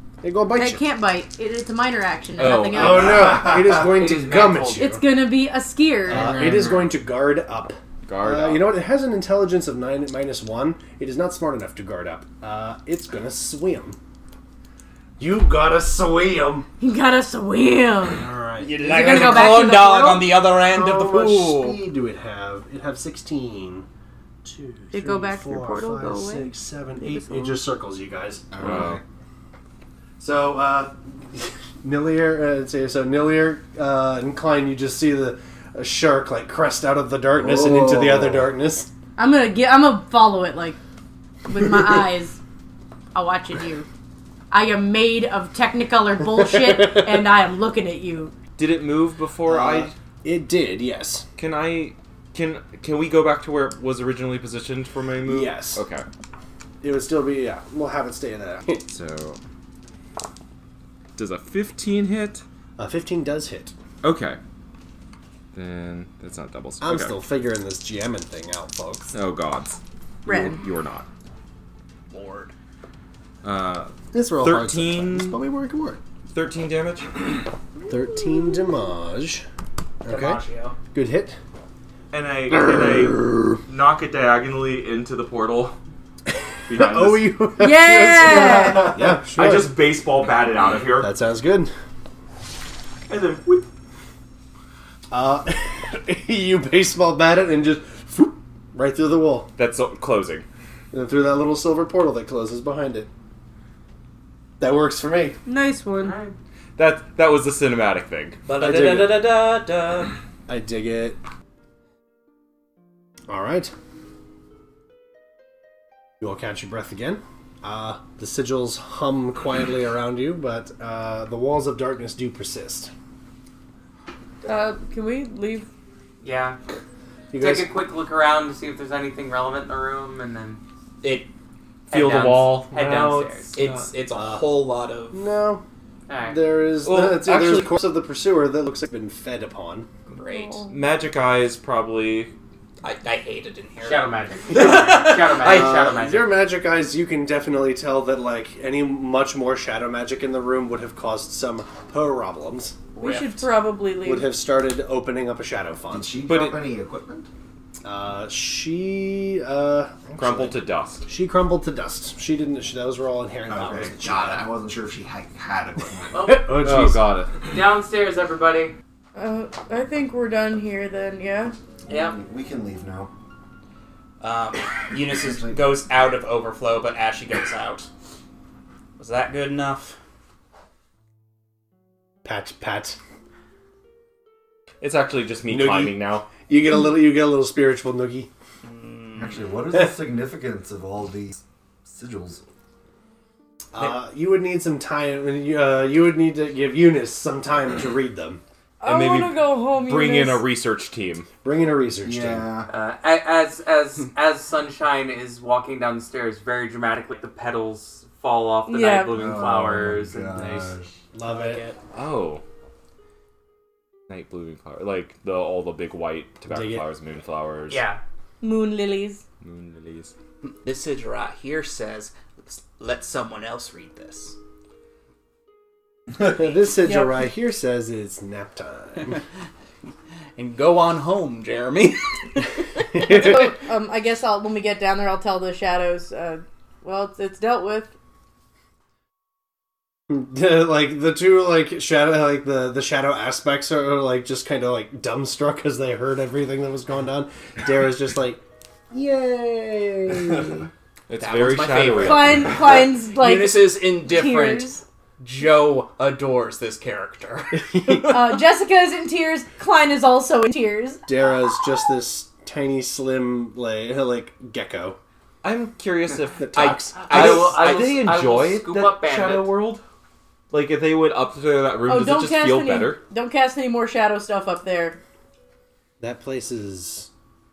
It go bite I you. can't bite. It, it's a minor action. Oh. Nothing Oh else. no! It is going It to is gum mangled. at you. It's gonna be a skier. Uh, it is going to guard up. Guard. Uh, up. you know what? It has an intelligence of nine minus one. It is not smart enough to guard up. Uh, it's gonna swim. You gotta swim. you gotta swim. All right. You're it like gonna a go back in corn the Oh, dog world? on the other end How of the much pool. speed do it have? It have sixteen. Two, It go back through portal, go away? six, seven, eight. it's It just circles you guys. Uh, Oh. So, uh, Nilier, uh, so- so Nilier uh, and Klein, you just see the a shark like crest out of the darkness and into the other Whoa. darkness. I'm gonna get. I'm gonna follow it like with my eyes. I watch at you. I am made of Technicolor bullshit, and I am looking at you. Did it move before I? Uh, It did, yes. Can I? Can Can we go back to where it was originally positioned for my move? Yes. Okay. It would still be, yeah. We'll have it stay in that. So. Does a 15 hit? Uh, 15 does hit. Okay. Then that's not double. I'm okay. still figuring this GMing thing out, folks. Oh gods. Red. You're not. Lord. Oh, Uh, This roll 13. hard sometimes, but we work work. 13 damage. 13 damage. Okay. DiMaggio. Good hit. And I, and I knock it diagonally into the portal. Behind Oh, this- you. Yeah. yeah, sure. I just baseball bat it out of here. That sounds good. And then whoop. Uh, you baseball bat it and just whoop, right through the wall That's so- closing. and then through that little silver portal that closes behind it. That works for me. nice one. That that was the cinematic thing. Ba-da-da-da-da-da-da. I dig it. All right. You all catch your breath again. Uh, the sigils hum quietly around you, but uh, the walls of darkness do persist. Uh, can we leave? Yeah. You guys, Take a quick look around to see if there's anything relevant in the room, and then It head feel the down- wall. Head No, downstairs. It's it's a whole lot of no, Alright. there is. Well, it's either actually- the corpse of the pursuer that looks like been fed upon. great. Magic eyes probably. I, I hate it in here. Shadow magic. Shadow magic. Shadow Uh, magic. Your magic eyes, you can definitely tell that like any much more shadow magic in the room would have caused some problems. We should probably Would leave. have started opening up a shadow Did font. she But drop it- any equipment? Uh, she uh, Crumpled to dust. She crumbled to dust. She didn't. She, those were all inherent powers. Okay, that she God, had. I wasn't sure if she had, had equipment. Oh, Oh jeez. god. Downstairs, everybody. Uh, I think we're done here then. Yeah. Yeah. We can leave now. Um, Eunice is, goes out of overflow, but Ashy goes out. Was that good enough? Pat, pat. It's actually just me Noogie. climbing now. You get a little. You get a little spiritual noogie. Actually, what is the significance of all these sigils? Uh, you would need some time. Uh, you would need to give Eunice some time to read them. I maybe want to go Oh, home. Bring in a Eunice. research team. Bring in a research team. Yeah. Uh, a- as as as sunshine is walking down the stairs, very dramatically, the petals fall off the Yeah. night blooming Oh flowers, and gosh. Love it. Oh. Night blooming flower, like the all the big white tobacco Dig it. flowers, moon flowers, yeah, moon lilies. moon lilies. This sigil right here says, "Let's let someone else read this." this sigil Yep. right here says it's nap time. And go on home, Jeremy. So, um, I guess I'll when we get down there, I'll tell the shadows. Uh, well, it's, it's dealt with. like the two like shadow, like the the shadow aspects are like just kind of like dumbstruck as they heard everything that was going on. Dara's just like, yay. It's That very one's my shadowy. favorite. Klein, Klein's like Eunice is indifferent. tears. Joe adores this character. Uh, Jessica is in tears. Klein is also in tears. Dara's just this tiny, slim, like, like gecko. I'm curious if That I, talks. I, I will- I do they will- I will enjoy scoop that up Bandit. shadow world? Like if they went up to that room, Oh, does don't it just cast feel any. better? Don't cast any more shadow stuff up there. That place is